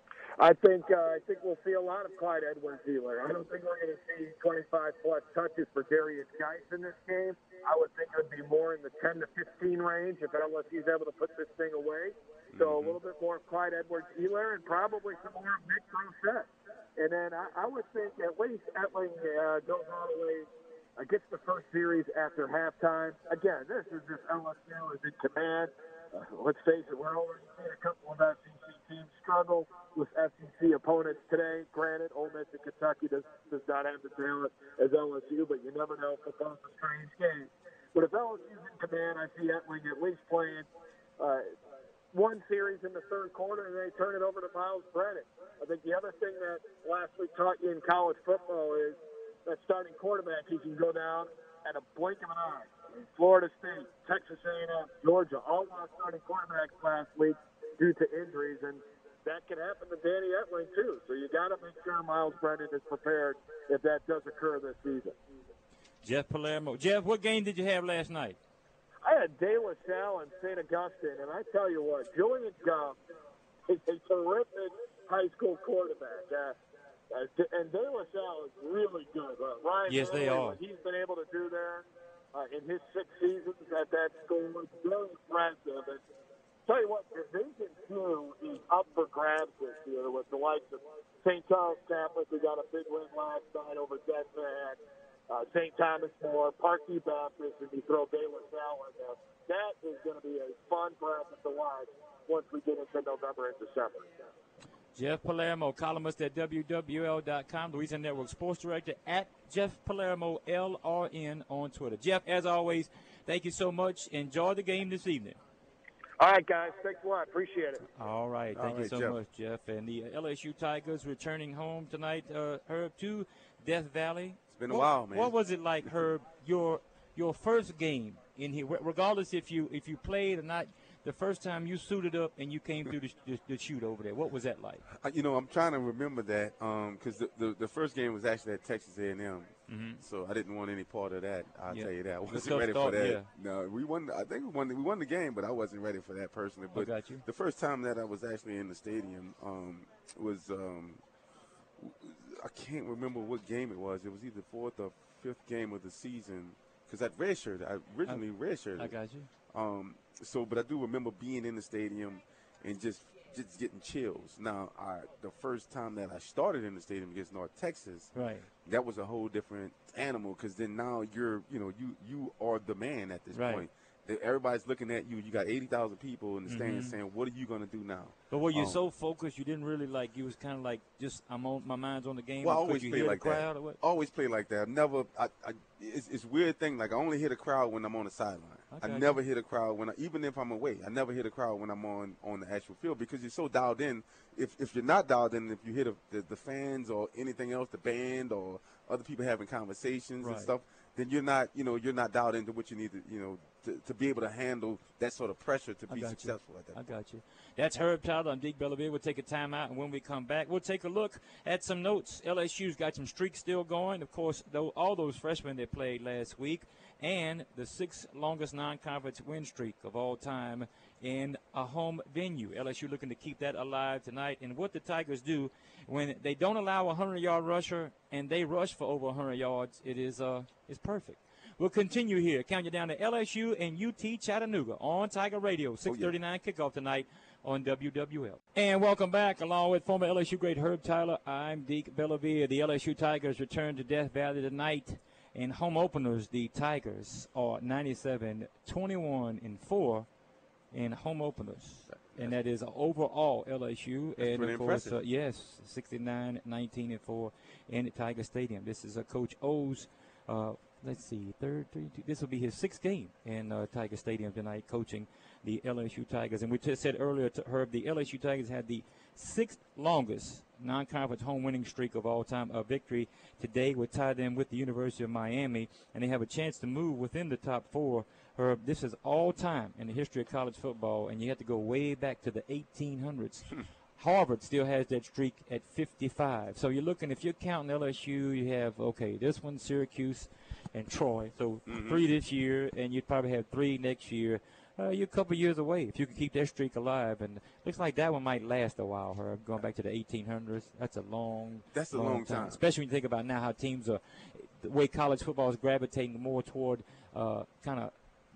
I think uh, I think we'll see a lot of Clyde Edwards-Helaire. I don't think we're going to see 25 plus touches for Derrius Guice in this game. I would think it would be more in the 10 to 15 range if LSU's able to put this thing away. So mm-hmm. a little bit more of Clyde Edwards-Helaire and probably some more of Nick Brossette. And then I, I would think at least Etling uh, goes all the way, uh, gets the first series after halftime. Again, this is just LSU is in command. Uh, let's face it, we're already seeing a couple of SEC teams struggle with SEC opponents today. Granted, Ole Miss and Kentucky does, does not have the talent as LSU, but you never know. Football's a strange game. But if LSU's in command, I see Etling at least playing uh, one series in the third quarter, and they turn it over to Myles Brennan. I think the other thing that last week taught you in college football is that starting quarterback, he can go down at a blink of an eye. Florida State, Texas A&M, Georgia, all lost starting quarterbacks last week due to injuries, and that can happen to Danny Etling too. So you got to make sure Myles Brennan is prepared if that does occur this season. Jeff Palermo. Jeff, what game did you have last night? I had De La Salle and St. Augustine, and I tell you what, Julian Gum is a terrific high school quarterback. Uh, uh, and De La Salle is really good. Uh, Ryan yes, Manale, they are. What he's been able to do there uh, in his six seasons at that school is very impressive. And tell you what, Division Two is up for grabs this year with the likes of St. Charles Catholic. We got a big win last night over Denver. Uh, St. Thomas More, Parkview Baptist, and you throw La Salle in there. That is going to be a fun bracket to watch once we get into November and December. Jeff Palermo, columnist at WWL.com, Louisiana Network Sports Director at Jeff Palermo, LRN on Twitter. Jeff, as always, thank you so much. Enjoy the game this evening. All right, guys. Thanks a lot. Appreciate it. All right. Thank All you so Jeff. much, Jeff. And the LSU Tigers returning home tonight, uh, Herb, to Death Valley. It's been a what, while, man. What was it like, Herb, your your first game in here, regardless if you if you played or not – the first time you suited up and you came through the, the, the chute over there? What was that like? You know, I'm trying to remember that because um, the, the, the first game was actually at Texas A&M, mm-hmm. so I didn't want any part of that. I'll yeah. tell you that. I wasn't ready for that. Yeah. No, we won. I think we won. We won the game, but I wasn't ready for that personally. But the first time that I was actually in the stadium um, was um, I can't remember what game it was. It was either fourth or fifth game of the season because that redshirt. I originally redshirted. I got you. Um, so, but I do remember being in the stadium and just just getting chills. Now, I, the first time that I started in the stadium against North Texas, right, that was a whole different animal because then now you're, you know, you you are the man at this right. point everybody's looking at you. You got eighty thousand people in the stands mm-hmm. saying, "What are you going to do now?" But were you um, so focused you didn't really like? You was kind of like just I'm on my mind's on the game. Well, I always play like that. Always play like that. I've never. I, I, it's, it's weird thing. Like I only hit a crowd when I'm on the sideline. Okay. I never hit a crowd when I, even if I'm away. I never hit a crowd when I'm on on the actual field because you're so dialed in. If if you're not dialed in, if you hit a, the, the fans or anything else, the band or other people having conversations right. and stuff, then you're not, you know, you're not dialed into what you need to, you know, to, to be able to handle that sort of pressure to be successful you. at that. I got you. That's Herb Tyler. I'm Deke Bellavia. We'll take a timeout, and when we come back, we'll take a look at some notes. LSU's got some streaks still going. Of course, though, all those freshmen that played last week and the sixth longest non-conference win streak of all time in a home venue. LSU looking to keep that alive tonight. And what the Tigers do when they don't allow a 100-yard rusher and they rush for over 100 yards, it is uh, is perfect. We'll continue here. Count you down to LSU and UT Chattanooga on Tiger Radio. 6:39 kickoff tonight on WWL. And welcome back, along with former LSU great Herb Tyler. I'm Deke Bellavia. The LSU Tigers return to Death Valley tonight. In home openers, the Tigers are 97, 21, and 4 in home openers. And that is overall LSU. That's and of course, uh, yes, 69, 19, and 4 in Tiger Stadium. This is uh, Coach O's, uh, let's see, third, three, two. This will be his sixth game in uh, Tiger Stadium tonight, coaching the LSU Tigers. And we just said earlier to Herb, the LSU Tigers had the sixth longest non-conference home winning streak of all time. A victory today would tie them with the University of Miami, and they have a chance to move within the top four. Herb, this is all time in the history of college football, and you have to go way back to the 1800s. Harvard still has that streak at 55. So you're looking, if you're counting LSU, you have, okay, this one, Syracuse and Troy. So three this year, and you'd probably have three next year. Uh, you're a couple years away if you can keep that streak alive. And looks like that one might last a while, Herb, going back to the 1800s. That's a long, That's a long time. Especially when you think about now how teams are, the way college football is gravitating more toward uh, kind of